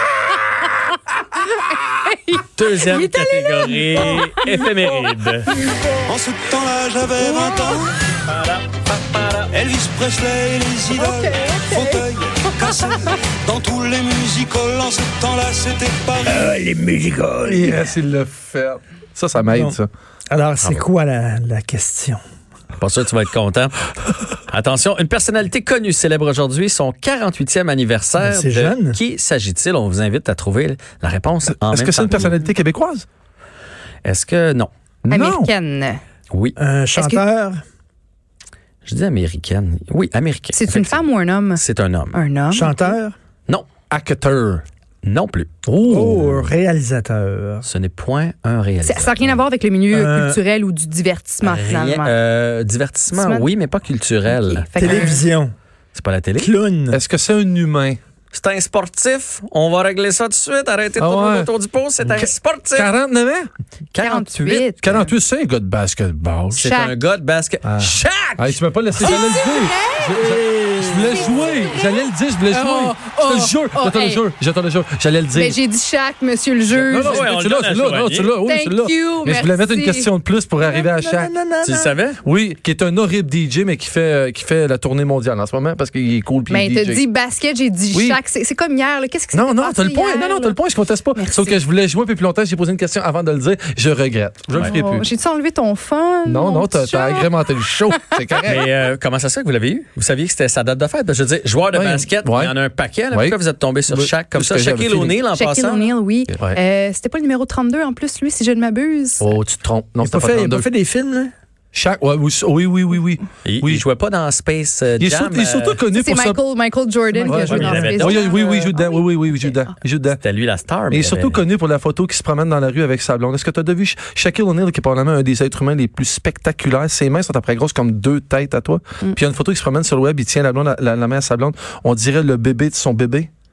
Deuxième catégorie, éphéméride. En ce temps-là, j'avais 20 ans. Elvis Presley et les idoles. Fauteuil cassé dans tous les musicals. En ce temps-là, c'était Paris. Ah, oh, yes, il l'a fait. Ça, ça m'aide, Non. ça. Ah Alors, c'est quoi la, la question? Pas sûr que tu vas être content. Attention, une personnalité connue célèbre aujourd'hui son 48e anniversaire. Mais c'est De jeune. Qui s'agit-il? On vous invite à trouver la réponse en Est-ce même que c'est temps. une personnalité québécoise? Est-ce que non? Américaine. Oui. Un chanteur? Je dis américaine. Oui, américaine. C'est une femme ou un homme? C'est un homme. Un homme. Chanteur? Non. Acteur. Non plus. Oh, réalisateur. Ce n'est point un Ça réalisateur. n'a rien à voir avec le milieu Euh, culturel ou du divertissement, Rien, finalement. euh, divertissement, Divertissement. oui, mais pas culturel. Ok. Fait que- Télévision. C'est pas la télé. Clown. Est-ce que c'est un humain? C'est un sportif. On va régler ça tout de suite. Arrêtez de Ah tourner ouais. autour du pot. C'est un sportif. 49 ans? 48. 48, c'est un gars de basketball. C'est Shaq. un gars de basket. Shaq! Ah, tu m'as pas laissé, j'allais le dire. Je, je- je voulais jouer. J'allais le dire, je voulais jouer. oh, je te le jure. oh, J'attends le hey. jeu. J'attends le jeu. J'allais le dire. Mais Ben, j'ai dit chaque, monsieur le juge. Non, non, Ouais, on tu le l'as, donne à tu l'as, non, Joanie. tu l'as, oui, Thank tu l'as. you, Mais je voulais mettre une merci. question de plus pour arriver à Shaq. Tu le savais? Oui, qui est un horrible DJ, mais qui fait, euh, qui fait la tournée mondiale en ce moment parce qu'il est cool. puis Mais il Ben, t'as est DJ. dit basket, j'ai dit Oui. chaque. C'est c'est comme hier, là. Qu'est-ce que Non, non, t'as le point. Non, non, t'as le point, je conteste pas. Merci. Sauf que je voulais jouer depuis plus longtemps, j'ai posé une question avant de le dire. Je regrette. Je le ferai plus. Oh, J'ai-tu enlevé ton fun? Non, mon non, t'as petit t'as chat? agrémenté le show. C'est correct. Mais euh, comment ça se fait que vous l'avez eu? Vous saviez que c'était sa date de fête? Parce que je veux dire, joueur de Ouais, basket, ouais. il y en a un paquet. là. Ouais. Pourquoi vous êtes tombé sur Ouais, Shaq comme parce ça? que j'avais Shaquille fini. O'Neal en Shaquille passant? O'Neal, oui. Ouais. Euh, C'était pas le numéro 32 en plus, lui, si je ne m'abuse. Oh, tu te trompes. Il Non, a c'était pas pas fait, il a pas 32. fait des films, là? Shaq, ouais, oui, oui, oui, oui, oui. Il, Oui. il jouait pas dans Space euh, Il est, Jam. surtout- il est surtout euh, connu C'est pour ça. Michael, Michael Jordan qui Ouais, a joué ouais, dans Ah il avait Space donc- Oui, Jam. oui, oui, il joue dedans. Oui, oui, oui, oui, il joue dedans. Il joue dedans. C'était lui la star. Et mais il est surtout avait- connu pour la photo qui se promène dans la rue avec sa blonde. Est-ce que tu as déjà vu Sha- Shaquille O'Neal, qui est probablement un des êtres humains les plus spectaculaires? Ses mains sont après grosses comme deux têtes à toi. Puis il y a une photo qui se promène sur le web, il tient la, blonde, la, la main à sa blonde. On dirait le bébé de son bébé.